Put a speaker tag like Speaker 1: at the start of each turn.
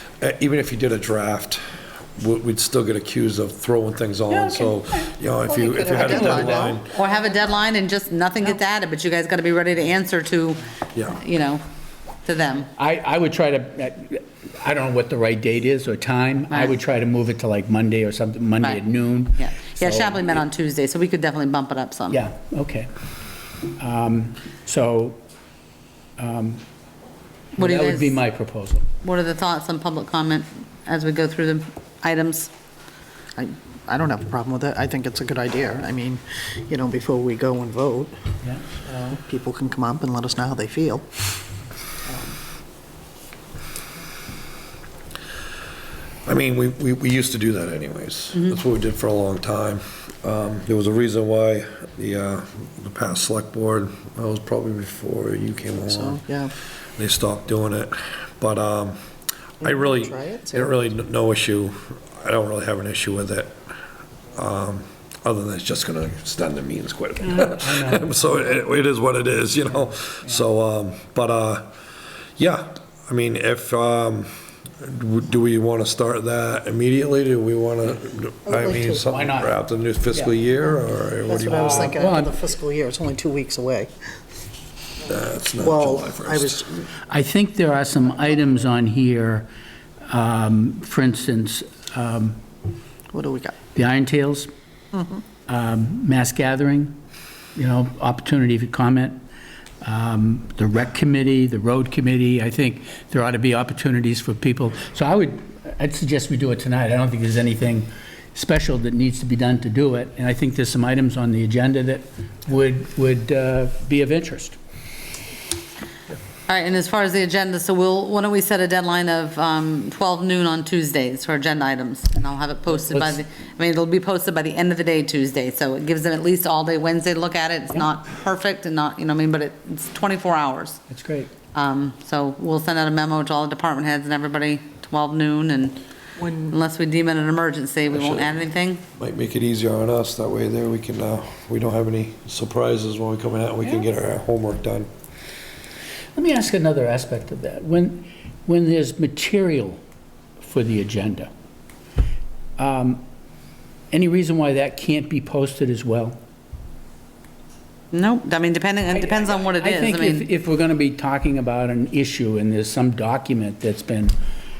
Speaker 1: uh, even if you did a draft, we- we'd still get accused of throwing things on. So, you know, if you, if you had a deadline,
Speaker 2: Or have a deadline and just nothing gets added, but you guys got to be ready to answer to,
Speaker 1: Yeah.
Speaker 2: you know, to them.
Speaker 3: I, I would try to, I don't know what the right date is or time. I
Speaker 2: Right.
Speaker 3: would try to move it to like Monday or something, Monday
Speaker 2: Right.
Speaker 3: at noon.
Speaker 2: Yeah, yeah,
Speaker 3: So-
Speaker 2: Chapley met on Tuesday, so we could definitely bump it up some.
Speaker 3: Yeah, okay. Um, So
Speaker 2: What do
Speaker 3: that
Speaker 2: you
Speaker 3: would be
Speaker 2: guys,
Speaker 3: my proposal.
Speaker 2: what are the thoughts on public comment as we go through the items?
Speaker 4: I, I don't have a problem with it. I think it's a good idea. I mean, you know, before we go and vote,
Speaker 3: Yeah.
Speaker 4: you know, people can come up and let us know how they feel.
Speaker 1: I mean, we, we, we used to do that anyways.
Speaker 4: Mm-hmm.
Speaker 1: That's what we did for a long time. Um, There was a reason why the, uh, the past select board, that was probably before you came
Speaker 4: So,
Speaker 1: along.
Speaker 4: yeah.
Speaker 1: They stopped doing it. But um, I really,
Speaker 4: Try it, see.
Speaker 1: I really, n- no issue. I don't really have an issue with it. Um, Other than it's just going to extend the meetings quite
Speaker 4: Mm-hmm.
Speaker 1: a bit. So it, it is what it is, you know? So, um, but, uh, yeah, I mean, if, um, do we want to start that immediately? Do we want to, I mean, something
Speaker 3: not?
Speaker 1: for after the new fiscal
Speaker 3: Yeah.
Speaker 1: year or what
Speaker 4: That's
Speaker 1: do you
Speaker 4: what I was
Speaker 1: want?
Speaker 4: thinking,
Speaker 3: Well,
Speaker 4: after the fiscal year, it's only two weeks away.
Speaker 1: That's not
Speaker 4: Well,
Speaker 1: July
Speaker 4: I
Speaker 1: 1st.
Speaker 4: was,
Speaker 3: I think there are some items on here, um, for instance, um,
Speaker 4: what do we got?
Speaker 3: the Iron Tales, um, mass gathering, you know, opportunity for comment, um, the rec committee, the road committee, I think there ought to be opportunities for people. So I would, I'd suggest we do it tonight. I don't think there's anything special that needs to be done to do it, and I think there's some items on the agenda that would, would uh, be of interest.
Speaker 2: All right, and as far as the agenda, so we'll, why don't we set a deadline of um, 12 noon on Tuesdays for agenda items? And I'll have it posted by
Speaker 3: Let's-
Speaker 2: the, I mean, it'll be posted by the end of the day Tuesday, so it gives them at least all day Wednesday to look at it. It's not perfect and not, you know, what I mean, but it- it's 24 hours.
Speaker 3: That's great.
Speaker 2: Um, So we'll send out a memo to all the department heads and everybody, 12 noon, and unless we deem it an emergency, we won't add anything.
Speaker 1: Might make it easier on us, that way there we can, uh, we don't have any surprises when we come out, we can get our homework done.
Speaker 3: Let me ask another aspect of that. When, when there's material for the agenda, um, any reason why that can't be posted as well?
Speaker 2: Nope, I mean, depending, it depends on what it is.
Speaker 3: I think
Speaker 2: mean-
Speaker 3: if, if we're going to be talking about an issue and there's some document that's been,